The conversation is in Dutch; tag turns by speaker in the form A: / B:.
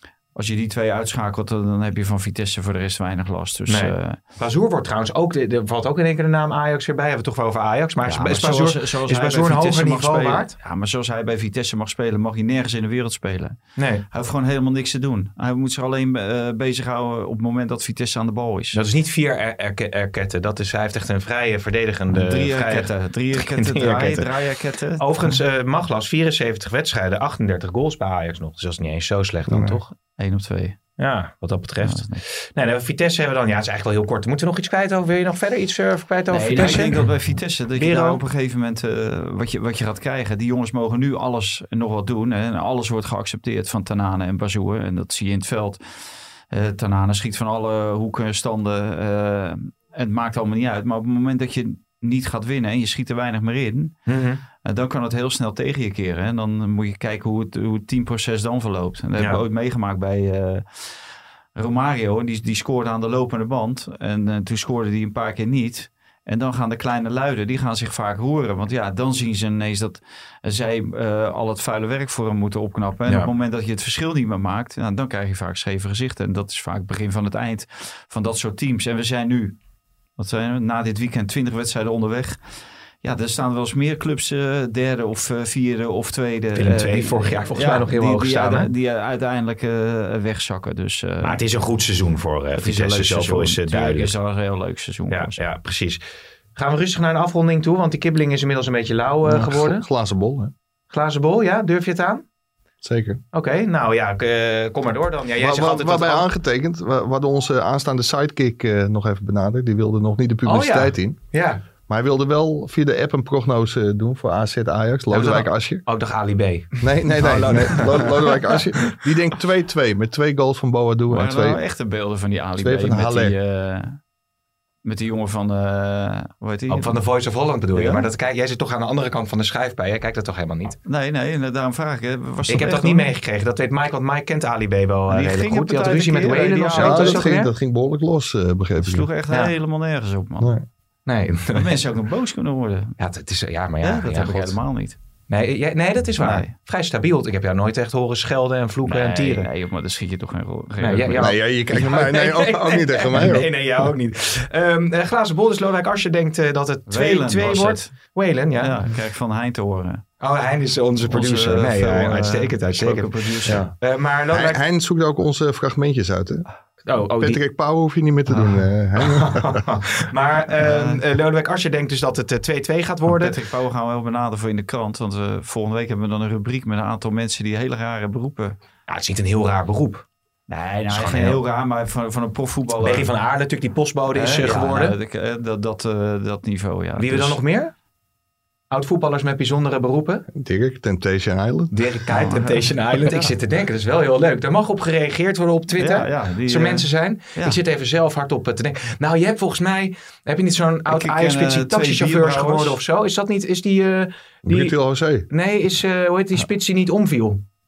A: Als je die twee uitschakelt, dan dan heb je van Vitesse voor de rest weinig last. Dus
B: Nee.
A: eh,
B: Bazoer wordt trouwens ook, er valt ook in één keer de naam Ajax erbij. Hebben we het toch wel over Ajax. Maar,
A: ja,
B: is-
A: maar
B: is Bazoer, is
A: hij
B: Bazoer
A: bij
B: een hoger
A: Vitesse mag
B: niveau
A: spelen-
B: waard?
A: Ja, maar zoals hij bij Vitesse mag spelen, mag hij nergens in de wereld spelen.
B: Nee.
A: Hij heeft gewoon helemaal niks te doen. Hij moet zich alleen eh, bezighouden op het moment dat Vitesse aan de bal is.
B: Dat is niet vier er- erke- erketten. Dat is, hij heeft echt een vrije verdedigende...
A: drie
B: vrije-
A: raketten, drie raketten,
B: drie
A: draai-
B: raketten.
A: draairaketten.
B: Overigens, eh Maglas, 74 wedstrijden, 38 goals bij Ajax nog. Dus dat is niet eens zo slecht dan,
C: Nee.
B: toch?
A: 1 op 2.
B: Ja, wat dat betreft.
A: Ja, nee.
B: nee, nee, Vitesse hebben we dan... Ja, het is eigenlijk wel heel kort. Moeten we nog iets kwijt over? Wil je nog verder iets eh, kwijt over
A: Nee, nou, ik
B: Vitesse?
A: denk dat bij Vitesse, dat je
B: Bero.
A: daar op een gegeven moment, eh, wat, je, wat je gaat krijgen. Die jongens mogen nu alles en nog wat doen. En alles wordt geaccepteerd van Tanane en Bazoer. En dat zie je in het veld. Eh Tanane schiet van alle hoeken en standen. eh, het maakt allemaal niet uit. Maar op het moment dat je niet gaat winnen en je schiet er weinig meer in.
B: Mhm.
A: eh, dan kan het heel snel tegen je keren. En dan moet je kijken hoe het, hoe het teamproces dan verloopt. En dat hebben
B: Ja.
A: we ooit meegemaakt bij... eh, Romario, en die, die scoorde aan de lopende band. En eh, toen scoorde hij een paar keer niet. En dan gaan de kleine luiden, die gaan zich vaak roeren. Want ja, dan zien ze ineens dat zij eh, al het vuile werk voor hem moeten opknappen. En
B: Ja.
A: op het moment dat je het verschil niet meer maakt, nou, dan krijg je vaak scheve gezichten. En dat is vaak het begin van het eind van dat soort teams. En we zijn nu, wat zijn we, na dit weekend, 20 wedstrijden onderweg. Ja, er staan wel eens meer clubs eh, derde of eh, vierde of tweede.
B: Willem
A: eh,
B: II
A: die-
B: vorig jaar volgens mij nog heel
A: die,
B: hoog
A: die,
B: staan,
A: uite-
B: hè?
A: die uiteindelijk eh, wegzakken. Dus, eh,
B: Maar het is een goed seizoen voor eh,
A: het is een
B: Vitesse.
A: leuk
B: Zoveel
A: seizoen.
B: is eh,
A: Tuurlijk
B: duidelijk.
A: is dat een heel leuk seizoen.
B: Ja,
A: voor ze.
B: ja, precies. Gaan we rustig naar een afronding toe, want die kibbeling is inmiddels een beetje lauw eh,
C: Ja,
B: geworden.
C: gl- Glazen bol, hè?
B: Glazen bol, ja? Durf je het aan?
C: Zeker.
B: Oké, nou ja, ik, eh, kom maar door dan. Ja, jij
C: Waar-
B: zegt
C: waar-
B: altijd dat
C: waarbij
B: al-
C: aangetekend, waar, waar de onze aanstaande sidekick eh, nog even benaderd. Die wilde nog
B: Oh
C: niet de publiciteit in.
B: Ja,
C: Maar hij wilde wel via de app een prognose doen voor AZ Ajax. Lodewijk
B: dat-
C: Asje.
B: ook dag Oh, Ali B.
C: Nee, nee, nee. nee. Lo- Lodewijk Asje. Die denkt 2-2 met twee goals van Boadu en
A: Waren er
C: twee
B: nou,
A: wel echte beelden van die Ali
C: twee
A: B
C: van
A: met, die,
C: Halle.
A: eh, met die jongen van, eh hoe heet die?
B: Ook Oh, van de Voice of Holland bedoel je.
A: Ja?
B: Maar dat, kijk, jij zit toch aan de andere kant van de schijf bij. Jij kijkt dat toch helemaal niet?
A: Nee, nee, nou, daarom vraag ik. hè. Was
B: ik heb
A: echt,
B: dat niet
A: hoor?
B: meegekregen. Dat weet Mike, want Mike kent Ali B wel eh,
A: Die
B: redelijk
A: ging
B: goed.
A: op
B: Die
A: het
B: had ruzie met
A: uit een keer,
B: Whalen of zo.
A: ja,
C: Ja,
B: dat
C: Ah, dat,
B: is ook
C: ging,
B: weer?
C: dat ging behoorlijk los, eh begreep
A: Het
C: ik.
A: sloeg echt
B: Ja.
A: helemaal nergens op, man.
C: Nee.
B: Nee,
A: Dat mensen ook nog boos kunnen worden.
B: ja, het is, ja, maar ja,
A: Ja, dat
B: ja,
A: heb ik
B: God.
A: helemaal niet.
B: Nee, jij- nee, dat is waar.
A: Nee.
B: Vrij stabiel. Ik heb jou nooit echt horen schelden en vloeken en tieren.
A: nee, joh, maar dan schiet je toch geen rol. geen
B: Nee,
A: rol
B: ja,
A: meer.
B: ja.
C: Nee, ja, je kijkt naar mij. Nee, ook, ook niet tegen mij. hoor.
B: Nee, nee, jou ook niet. Ehm eh, glazen bol, dus Lodewijk Asscher denkt eh, dat het 2-2
A: Whalen was
B: wordt. Whalen, ja.
A: Ja, ik krijg van Hein te horen.
B: Oh, hij is onze producer.
A: Onze, eh,
B: nee, ja,
A: veel, eh,
B: uitstekend, uitstekend.
A: gesproken producer.
C: Ja.
B: Eh, maar
C: Hij,
B: Lodewijk...
C: Hein zoekt ook onze fragmentjes uit. Hè?
B: oh, oh, die- Ah.
C: Patrick Pauw hoef je niet meer te doen. eh, Hein.
B: maar ehm, eh, Lodewijk Asscher denkt dus dat het eh, 2-2 gaat worden.
A: Patrick Pauw gaan we wel benaderen voor in de krant. Want eh, volgende week hebben we dan een rubriek met een aantal mensen die hele rare beroepen.
B: Ja, het is niet een heel raar beroep.
A: Nee, nou,
B: is gewoon
A: geen
B: heel-
A: heel raar, maar van, van een profvoetballer.
B: Berry van Aarle natuurlijk, die postbode is
A: Hè?
B: eh,
A: Ja,
B: geworden.
A: nou, dat- eh, dat, dat, eh, dat niveau, ja. Dus-
B: Wie we dan nog meer? Oud-voetballers met bijzondere beroepen.
C: Dirk, Temptation Island.
B: Dirk Kuyt, Temptation Island. Ik zit te denken, dat is wel heel leuk. Daar mag op gereageerd worden op Twitter.
A: Ja, ja, die,
B: Als er
A: eh,
B: mensen zijn.
A: ja.
B: Ik zit even zelf hardop eh, te denken. Nou, je hebt volgens mij... Heb je niet zo'n oud
A: ken,
B: Ajax-spits die
A: eh, twee
B: taxichauffeurs
A: bierbrouwers.
B: geworden of zo? Is dat niet... Is die... eh, die
C: Brutiel José.
B: nee, is... eh, hoe heet die spits die niet omviel?